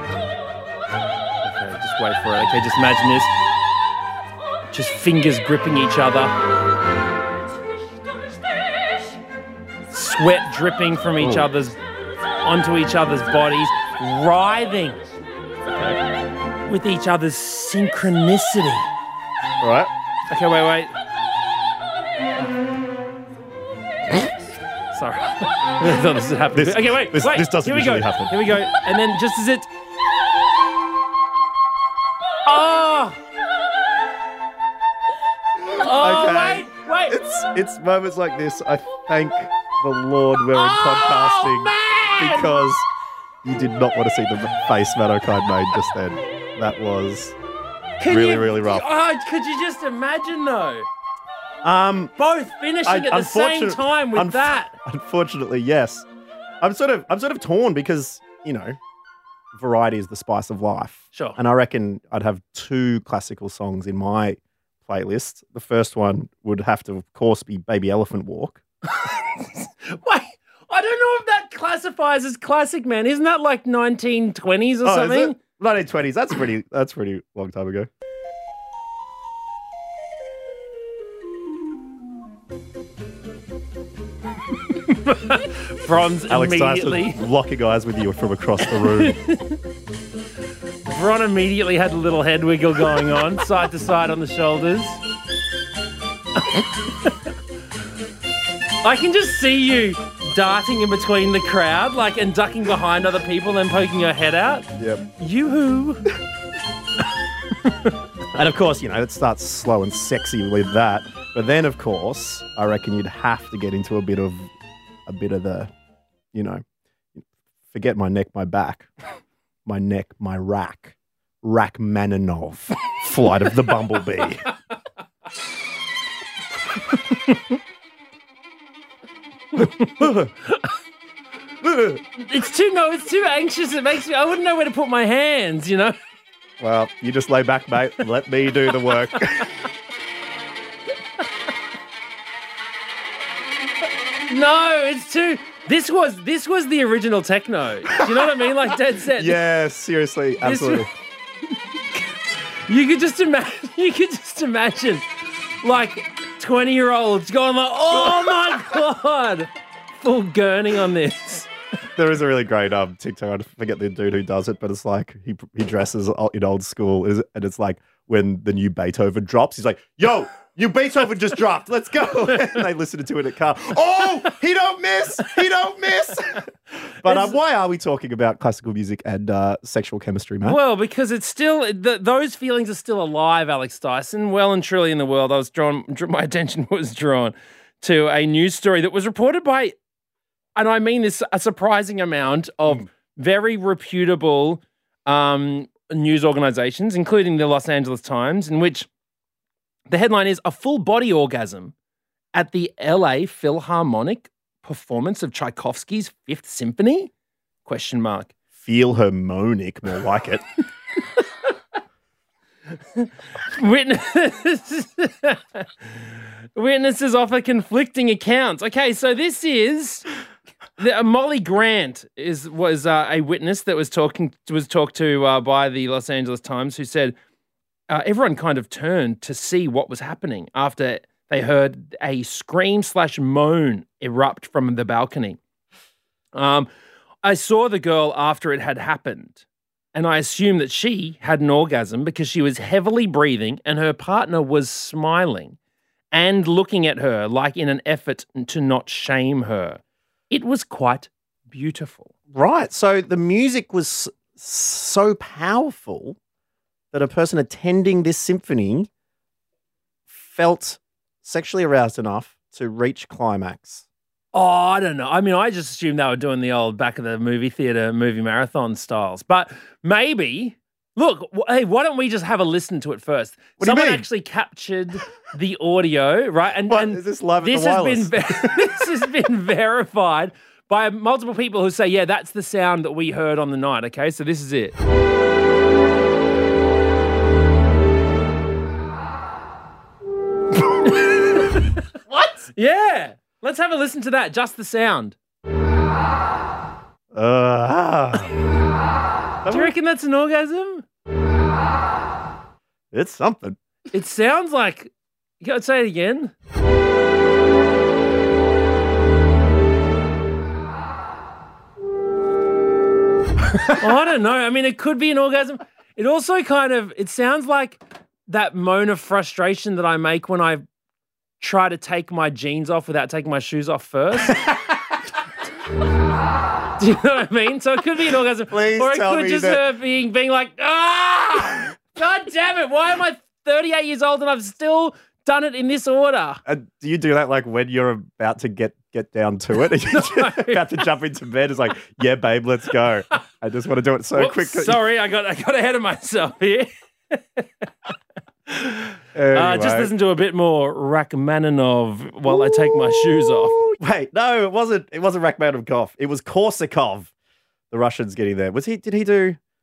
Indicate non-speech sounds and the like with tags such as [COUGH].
Okay, just wait for it. Okay, just imagine this. Just fingers gripping each other, sweat dripping from each other's onto each other's bodies, writhing with each other's synchronicity. All right. Okay, wait, wait. Sorry. [LAUGHS] I thought this would happen. This- okay, wait, this- wait. this doesn't Here we go. usually happen. Here we go. And then just as it. Oh! Oh, Okay. wait, wait. It's it's moments like this. I thank the Lord we're in podcasting man! because you did not want to see the face Manokai made just then. That was Can really, you- really rough. Oh, could you just imagine, though? um. Both finishing I- at the same unfortunate- time with unf- that. Unfortunately, yes. I'm sort of I'm sort of torn because you know, variety is the spice of life. Sure. And I reckon I'd have two classical songs in my playlist. The first one would have to, of course, be Baby Elephant Walk. Wait, I don't know if that classifies as classic, man. Isn't that like 1920s or Oh, is it? something? 1920s. That's pretty. That's pretty long time ago. Bronze Alex immediately. Dyson locking eyes with you from across the room. Bron immediately had a little head wiggle going on, side to side on the shoulders. I can just see you darting in between the crowd, like and ducking behind other people, then poking your head out. yep. Yoo-hoo! And of course, you know, it starts slow and sexy with that. But then, of course, I reckon you'd have to get into a bit of, a bit of the, you know, forget my neck, my back, my neck, my rack, Rachmaninoff, flight of the bumblebee. It's too no, it's too anxious. It makes me. I wouldn't know where to put my hands. You know. [LAUGHS] Well, you just lay back, mate. Let me do the work. No, it's too. This was this was the original techno. Do you know what I mean? Like dead set. [LAUGHS] yeah, seriously, absolutely. You could just imagine. [LAUGHS] You could just imagine, like twenty year olds going like, "Oh my [LAUGHS] god!" Full gurning on this. There is a really great um TikTok. I forget the dude who does it, but it's like he he dresses o- in old school, is- and it's like when the new Beethoven drops, he's like, "Yo, new Beethoven just dropped. Let's go!" [LAUGHS] and they listen to it at car. Oh, he don't miss. He don't miss. [LAUGHS] but um, why are we talking about classical music and uh, sexual chemistry, man? Well, because it's still th- those feelings are still alive, Alex Dyson. Well and truly in the world, I was drawn. [LAUGHS] Dr- my attention was drawn to a news story that was reported by, and I mean this, a surprising amount of very reputable um, news organizations, including the Los Angeles Times, in which the headline is a full body orgasm at the L.A. Philharmonic performance of Tchaikovsky's Fifth Symphony? Question mark. Feel harmonic, more like it. Witness. Witnesses offer conflicting accounts. Okay, so this is The, uh, Molly Grant is was uh, a witness that was talking was talked to uh, by the Los Angeles Times, who said uh, everyone kind of turned to see what was happening after they heard a scream slash moan erupt from the balcony. Um, I saw the girl after it had happened, and I assumed that she had an orgasm because she was heavily breathing and her partner was smiling and looking at her like in an effort to not shame her. It was quite beautiful. Right. So the music was s- so powerful that a person attending this symphony felt sexually aroused enough to reach climax. Oh, I don't know. I mean, I just assumed they were doing the old back of the movie theater movie marathon styles, but maybe. Look, w- hey, why don't we just have a listen to it first? do you Someone mean? actually captured the audio, right? And, What, and is this live at the this has been wireless? ve- [LAUGHS] this has been verified by multiple people who say, yeah, that's the sound that we heard on the night. Okay, so this is [LAUGHS] it. What? Yeah, let's have a listen to that. Just the sound. Uh, ah, Do you reckon that's an orgasm? it's something. It sounds like. You gotta say it again. Well, Oh, I don't know. I mean, it could be an orgasm. It also kind of it sounds like that moan of frustration that I make when I try to take my jeans off without taking my shoes off [LAUGHS] first. Do you know what I mean? So it could be an orgasm, Please or it tell could me just that- her being being like, ah, god damn it! Why am I 38 years old and I've still done it in this order? Uh, do you do that like when you're about to get get down to it? [LAUGHS] Are [LAUGHS] you about to jump into bed? It's like, yeah, babe, let's go. I just want to do it so Whoops, quick. that- Sorry, I got I got ahead of myself here. Uh, just Anyway. listen to a bit more Rachmaninov while I take my shoes off. Ooh, Wait, no, it wasn't. It wasn't Rachmaninoff. It was Korsakov. The Russians getting there. Was he? Did he do